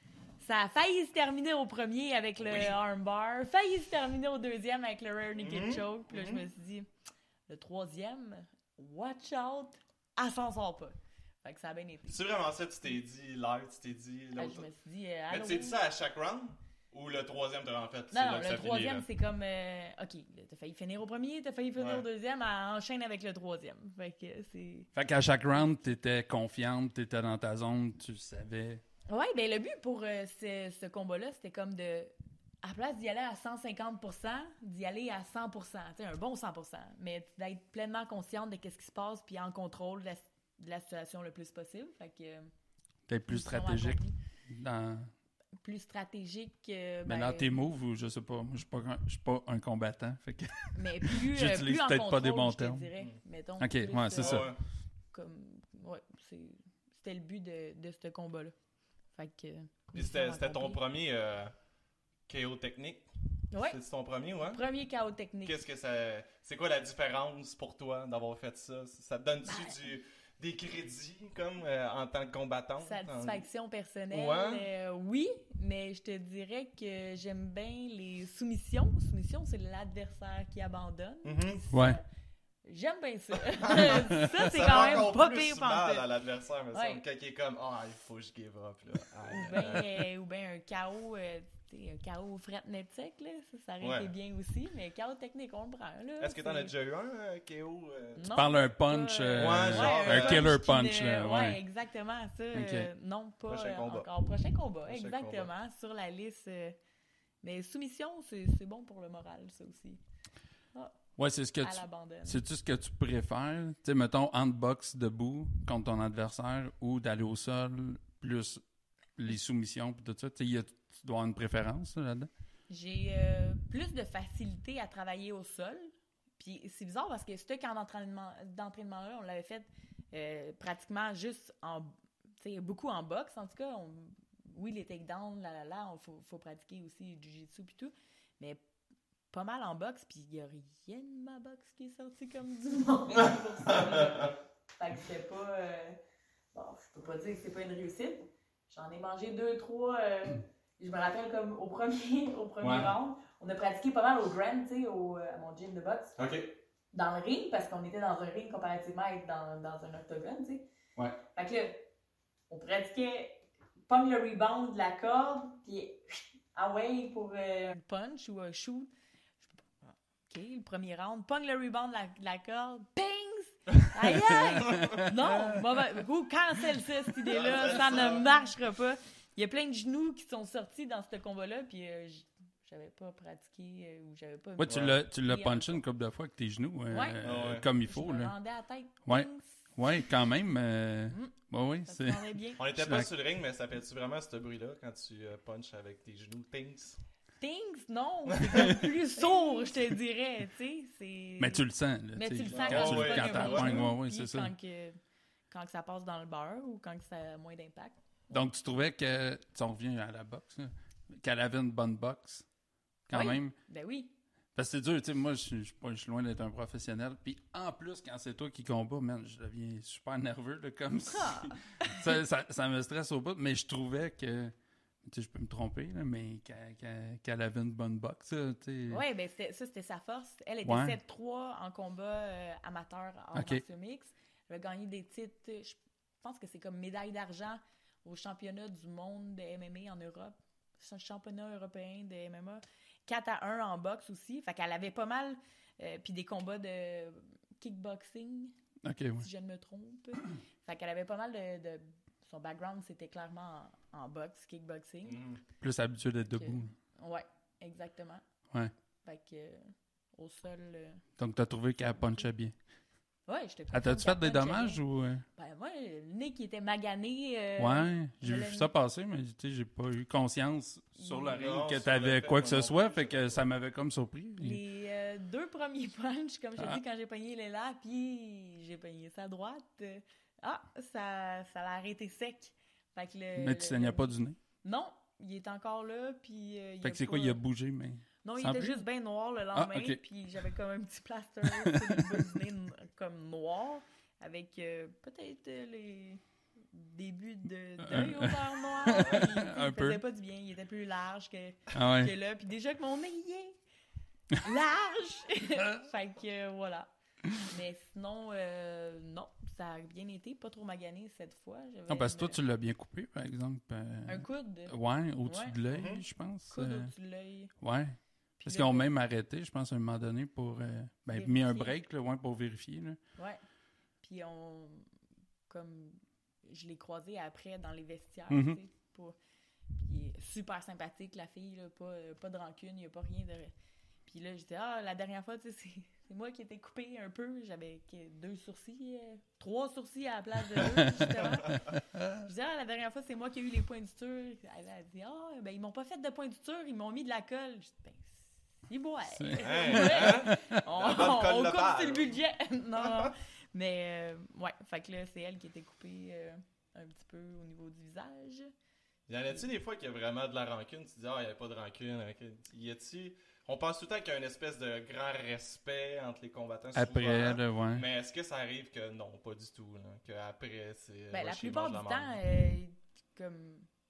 Ça a failli se terminer au premier avec le armbar, failli se terminer au deuxième avec le rear naked Mhm. choke. Puis là, je Mhm. me suis dit, le troisième, watch out, elle s'en sort pas. Fait que ça a bien été. C'est vraiment ça, que tu t'es dit l'heure, tu t'es dit Ah, l'autre. je me suis dit, euh, Mais allô? tu t'es dit ça à chaque round ou le troisième t'as en fait c'est Non, là non, que le ça finit, hein. troisième, là. c'est comme, euh, OK, là, t'as failli finir au premier, t'as failli finir Ouais. au deuxième, elle enchaîne avec le troisième. Fait que c'est... Fait qu'à chaque round, t'étais confiante, t'étais dans ta zone, tu savais. Ouais, ben le but pour euh, ce, ce combat-là, c'était comme de. À place d'y aller à 150 d'y aller à 100 tu sais, un bon 100 mais d'être pleinement consciente de quest ce qui se passe puis en contrôle de la, de la situation le plus possible. Fait que, euh, T'es plus mission stratégique accomplie. dans, Plus stratégique. euh, ben, ben, dans tes moves ou je sais pas. Moi, je suis pas, un- je suis pas un combattant. Fait que... Mais plus. euh, J'utilise plus en peut-être pas des contrôle, bons je te termes. dirais, Mm. mettons, Ok, plus, ouais, c'est euh, ça. Ah ouais. Comme, ouais, c'est- c'était le but de, de ce combat-là. Fait que. euh, Puis c'était mission c'était ton accomplie. premier euh, KO technique. Ouais, C'est ton premier, ouais. premier chaos technique. Qu'est-ce que ça c'est quoi la différence pour toi d'avoir fait ça Ça te donne-tu du des crédits comme euh, en tant que combattant Satisfaction personnelle, Ouais. euh, oui, mais je te dirais que j'aime bien les soumissions. Soumission, c'est l'adversaire qui abandonne. Mhm. Ouais. J'aime bien ça. ça, c'est quand même pas pire mal pantoute. à l'adversaire, mais Ouais. ça, quand il est comme ah, il faut que je give up là. Ou Aïe, bien aïe. ou ben un chaos, euh, tu sais, un chaos fretnetique, là, ça, ça aurait Ouais. été bien aussi, mais chaos technique, on le prend. là, Est-ce que t'en c'est- as déjà eu un euh, KO euh, Non, Parle un pas, punch, euh, euh, Ouais, genre, un euh, killer qui punch. ne- là, ouais. ouais, exactement. Ça, euh, non, pas Prochain euh, combat. encore. Prochain combat, Prochain exactement. Sur la liste. euh, mais soumission, c'est c'est bon pour le moral, ça aussi. Ouais, c'est ce que À tu. l'abandonne. C'est-tu ce que tu préfères? Tu sais, mettons, handbox debout contre ton adversaire ou d'aller au sol plus les soumissions puis tout ça. Tu sais, il y a- tu dois avoir une préférence là, là-dedans? J'ai euh, plus de facilité à travailler au sol. Puis c'est bizarre parce que ce camp d'entraînement- d'entraînement-là, on l'avait fait euh, pratiquement juste en. Tu sais, beaucoup en boxe, en tout cas. On, oui, les takedowns, là, là, là, il faut, faut pratiquer aussi du jiu-jitsu puis tout. Mais pas mal en boxe, puis il n'y a rien de ma boxe qui est sorti comme du monde. pour ça. fait que c'était pas. euh, Bon, je peux pas dire que c'est pas une réussite. J'en ai mangé deux, trois. euh, je me rappelle comme au premier, au premier Ouais. round, on a pratiqué pas mal au grand, tu sais, au, euh, à mon gym de boxe OK. dans le ring, parce qu'on était dans un ring comparativement à être dans, dans un octogone, tu sais. Ouais. Fait que là, on pratiquait pogne le rebound de la corde, puis away pour euh, un punch ou un shoot. Je peux pas- OK, le premier round, pogne le rebound de la, de la corde, pings! Aïe, aïe! non, mauvais. Go, cancel ça, cette idée-là, ça Cancel ça. ne marchera pas. Il y a plein de genoux qui sont sortis dans ce combat-là, puis euh, j- j'avais pas pratiqué euh, ou j'avais pas Ouais, tu Ouais. l'as, tu l'as Et punché une couple de fois avec tes genoux, euh, Ouais. euh, Ah ouais. comme il je faut. me Là. rendais à la tête. Ouais. Pings! Ouais, quand même. euh, Mm. ouais, ouais, Ça c'est. se rendait bien. On était Je pas la- sur le ring, mais ça fait-tu vraiment ce bruit-là quand tu euh, punches avec tes genoux? Things. Things, non, c'est comme plus sourd, je te dirais, tu sais, c'est... Mais tu le sens. Là, Mais tu sais, le sens quand quand, tu le- tu pognes quand un t'apprends, mot, ouais, ouais, puis c'est ça. Quand que, quand que ça passe dans le beurre ou quand que ça a moins d'impact. Donc, tu trouvais que. Tu en reviens à la boxe, là, qu'elle avait une bonne boxe, quand Oui. même. Ben oui, Parce que c'est dur, tu sais, moi, je suis- je suis pas- je suis loin d'être un professionnel. Puis en plus, quand c'est toi qui combats, man, je deviens super nerveux, là, comme si- Ah. ça, ça- ça me stresse au bout, mais je trouvais que... Tu sais, je peux me tromper, là, mais qu'elle qu'elle- qu'elle avait une bonne boxe, là, tu sais. ouais, ben c'était- ça, c'était sa force. Elle était Mm. Ouais. 7-3 en combat euh, amateur en Ok. martiaux mix. Elle a gagné des titres, je pense que c'est comme médaille d'argent au championnat du monde de MMA en Europe. Ch- championnat européen de MMA. 4 à 1 en boxe aussi. Fait qu'elle avait pas mal. euh, Puis des combats de kickboxing, OK, ouais. si je ne me trompe. fait qu'elle avait pas mal de. de- son background, c'était clairement en, en boxe, kickboxing. Hmm. Plus habitué d'être debout. là. Ouais, exactement. Mm. Ouais. Fait que. euh, au sol. euh, Donc, t'as trouvé qu'elle punchait bien. Ouais, j'étais Ah, T'as-tu fait des dommages ou. ou... euh, Ben, moi, le nez qui était magané. euh, ouais, je j'ai vu l'ai ça passer, mais tu sais, j'ai pas eu conscience sur le Non, ring que sur t'avais le fait, quoi que moi ce non soit, plus, fait que je- ça m'avait comme surpris. Les euh, deux premiers punches, comme je te Ah. dis, quand j'ai pogné les là, puis j'ai pogné sa droite. euh, ah, ça ça l'a arrté sec. Fait que le, Mais tu le- saignais pas du nez. Non, il est encore là, puis. euh, Fait a que c'est pas- quoi, il a bougé, mais... Non, il sans était plus? Ah, juste bien noir le lendemain, ok. puis j'avais comme un petit plaster sur le bas du nez, n- comme noir, avec euh, peut-être euh, les début de Un- d'œil au beurre noir. puis, tu sais, Un il peu. faisait pas du bien, il était plus large que, Ah ouais. que là. Puis déjà que mon nez il est large! fait que euh, voilà. Mais sinon, euh, non, ça a bien été, pas trop magané cette fois. J'avais Non, parce que toi, une- tu l'as bien coupé, par exemple. euh, euh, Un coude, Ouais, au-dessus Ouais. de l'œil, Mhm. je pense. coude euh, au-dessus de l'œil. ouais. Puis Parce là, qu'ils ont même arrêté, je pense, à un moment donné pour. euh, ben, mis un Vérifier. break, là, ouais, pour vérifier. Là. Ouais. Puis on. Comme. Je l'ai croisée après dans les vestiaires, Mhm. tu sais. Pour... Puis super sympathique, la fille, là, pas, euh, pas de rancune, il n'y a pas rien de. Puis là, j'étais, ah, la dernière fois, tu sais, c'est- c'est moi qui étais coupée un peu. J'avais que- deux sourcils, euh, trois sourcils à la place de deux, justement. Je disais, ah, la dernière fois, c'est moi qui ai eu les points de suture. Elle a dit, ah, ben, ils m'ont pas fait de points de suture, ils m'ont mis de la colle. Je dis, ben, c'est bois. C'est- Hein, On, La bonne on- colle on de coupe page. sur le budget. non, non. Mais euh, ouais, fait que là, c'est elle qui était coupée euh, un petit peu au niveau du visage. Euh, Y en a-tu des fois qu'il y a vraiment de la rancune? Tu dis, ah, il n'y a pas de rancune. ok. Y a-tu. On pense tout le temps qu'il y a une espèce de grand respect entre les combattants. souvent. Après, là, ouais. Mais est-ce que ça arrive que non, pas du tout? Là, que après, c'est. Ben, va la chier, plupart mange du la marde. temps, euh, comme.